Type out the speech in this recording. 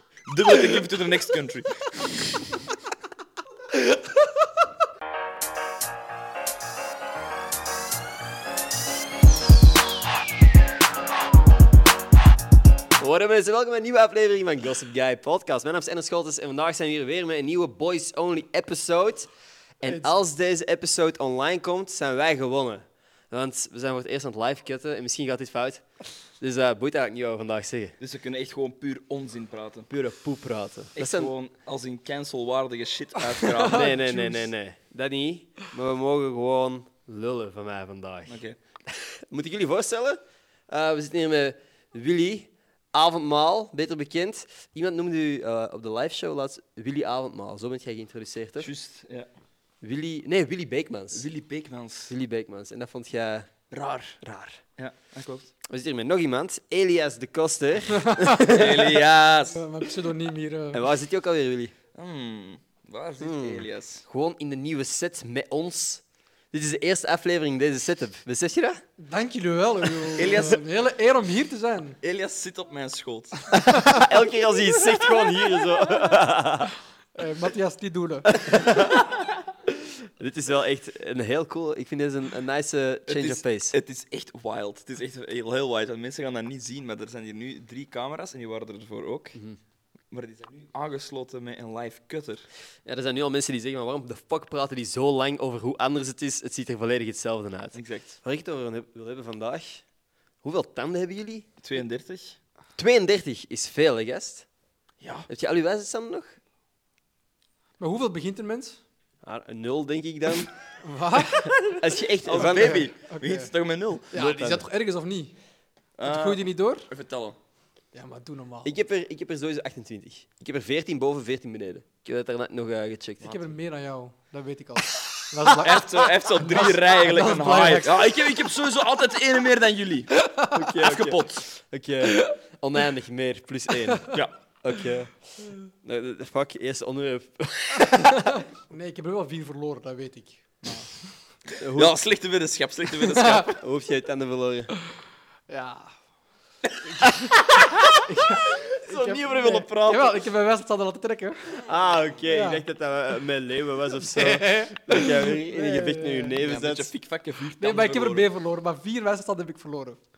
Dubbel het en give it to the next country. Hoi mensen, welkom bij een nieuwe aflevering van Gossip Guy Podcast. Mijn naam is Enne Scholtes en vandaag zijn we hier weer met een nieuwe Boys Only episode. En als deze episode online komt, zijn wij gewonnen. Want we zijn voor het eerst aan het live cutten en misschien gaat dit fout. Dus dat boeit eigenlijk niet wat we vandaag zeggen. Dus we kunnen echt gewoon puur onzin praten. Pure poep praten. Echt Dat zijn... gewoon als een cancelwaardige shit uitgraven. Nee, nee, nee, nee, nee. Dat niet. Maar we mogen gewoon lullen van mij vandaag. Oké. Moet ik jullie voorstellen? Eh, we zitten hier met Willy Avondmaal, beter bekend. Iemand noemde u eh, op de liveshow laatst Willy Avondmaal. Zo bent jij geïntroduceerd, hè? Juist, ja. Willy... Nee, Willy Beekmans. Willy Beekmans. Willy Beekmans. En dat vond jij Raar. raar. Ja, dat klopt. We zitten hier met nog iemand, Elias de Koster. Elias! Eh, mijn pseudoniem hier. eh. En waar zit je ook alweer, Willy? Hmm, waar zit Elias? Gewoon in de nieuwe set met ons. Dit is de eerste aflevering deze setup. Besef je dat? Dank jullie wel. ik bedoel, Elias- eh, Een hele eer om hier te zijn. Elias zit op mijn schoot. Ah, Elke keer als hij iets zegt, gewoon hier zo. Eh Matthias, die doelen. Dit is wel echt een heel cool... Ik vind dit een, een nice eh, Het change is- of pace. Het is echt wild. Het is echt heel, heel wild. Want mensen gaan dat niet zien, maar er zijn hier nu drie camera's en die waren er ervoor ook. Maar die zijn nu aangesloten met een live cutter. Ja, er zijn nu al mensen die zeggen, maar waarom de fuck praten die zo lang over hoe anders het is? Het ziet er volledig hetzelfde uit. Exact. Waar ik het over heb- wil hebben vandaag... Hoeveel tanden hebben jullie? 32. 32 is veel, hè, gast? Ja. Heb je al je wijzenstammen nog? Maar hoeveel begint een mens? Ah, een nul, denk ik dan. Wat? Als je echt... Als van- baby. Begint het toch met nul? Ah. Ja, die zat toch ergens of niet? Het groeit die niet door? Vertellen. Ah. Ja, maar doe normaal. Ik heb, er, ik heb er sowieso 28. Ik heb er 14 boven, 14 beneden. Ik heb dat daarnet nog eh, gecheckt. Ik heb er meer dan jou. Dat weet ik al. Dat is bla- Hij heeft zo, hij heeft zo drie rijen gelijk dat is een haai. belangrijk. Ja, ik, heb, ik heb sowieso altijd de ene meer dan jullie. Afgepot. Oké. Oneindig meer, plus één. Ja. Oké. Nou, de- fuck, eerste onderwerp. Nee, ik heb er wel vier verloren, dat weet ik. Maar- Hoe, ja, slechte wetenschap, slechte wetenschap. hoe heb jij tanden verloren? Ja. Zo heb- niet over willen nee. praten. Jawel, ik heb mijn wijsheid laten trekken. Ah, oké. Ja. Ik dacht dat dat eh, mijn leeuwen was of zo. Dat jij weer in een gevecht met je neven een beetje zat. pikvakken vuur. Nee, maar ik heb er meer verloren. Maar vier wijsheid heb ik verloren.